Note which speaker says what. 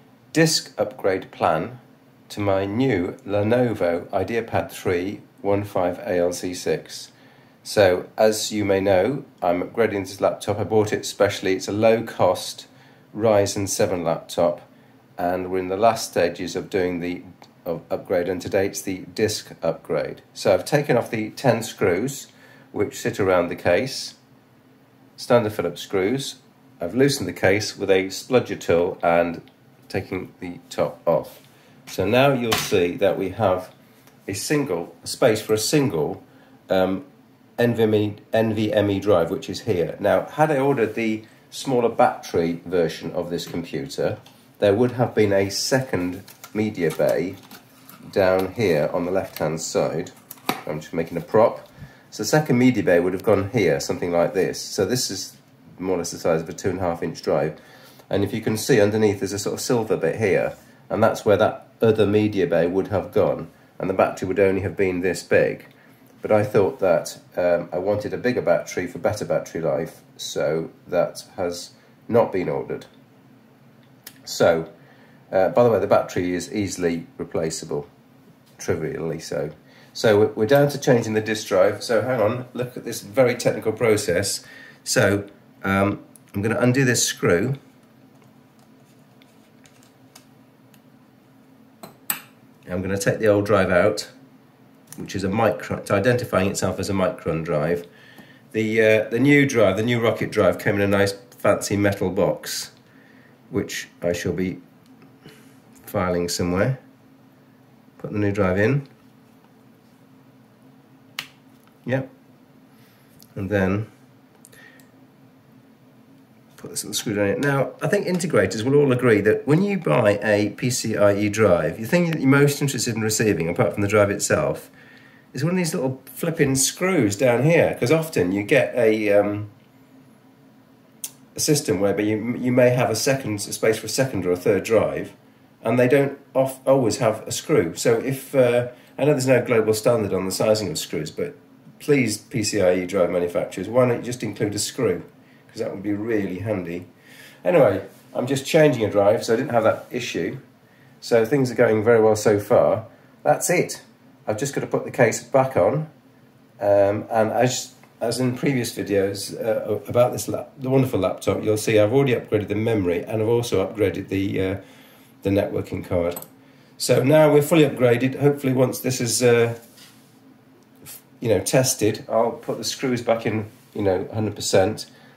Speaker 1: disk upgrade plan to my new Lenovo IdeaPad 3 15ALC6. So, as you may know, I'm upgrading this laptop. I bought it specially. It's a low cost Ryzen 7 laptop, and we're in the last stages of doing the of upgrade, and today it's the disk upgrade. So, I've taken off the 10 screws which sit around the case standard Phillips screws. I've loosened the case with a spudger tool and taking the top off. So now you'll see that we have a single space for a single um, NVMe, NVMe drive, which is here. Now, had I ordered the smaller battery version of this computer, there would have been a second media bay down here on the left-hand side. I'm just making a prop. So the second media bay would have gone here, something like this. So this is more or less the size of a two and a half inch drive. And if you can see underneath, there's a sort of silver bit here. And that's where that other media bay would have gone. And the battery would only have been this big. But I thought that um, I wanted a bigger battery for better battery life. So that has not been ordered. So, uh, by the way, the battery is easily replaceable, trivially so. So we're down to changing the disk drive. So hang on, look at this very technical process. So um, I'm going to undo this screw. I'm going to take the old drive out, which is a micron, it's identifying itself as a micron drive. The, uh, the new drive, the new rocket drive, came in a nice fancy metal box, which I shall be filing somewhere. Put the new drive in. Yep. And then put this little screw down it. Now, I think integrators will all agree that when you buy a PCIe drive, the thing that you're most interested in receiving, apart from the drive itself, is one of these little flipping screws down here. Because often you get a, um, a system where you, you may have a second a space for a second or a third drive, and they don't off, always have a screw. So if uh, I know there's no global standard on the sizing of screws, but please PCIe drive manufacturers, why don't you just include a screw? Because that would be really handy. Anyway, I'm just changing a drive, so I didn't have that issue. So things are going very well so far. That's it. I've just got to put the case back on. Um, and as, as in previous videos uh, about this lap, the wonderful laptop, you'll see I've already upgraded the memory and I've also upgraded the, uh, the networking card. So now we're fully upgraded. Hopefully once this is uh, you know, tested, I'll put the screws back in, you know, 100%,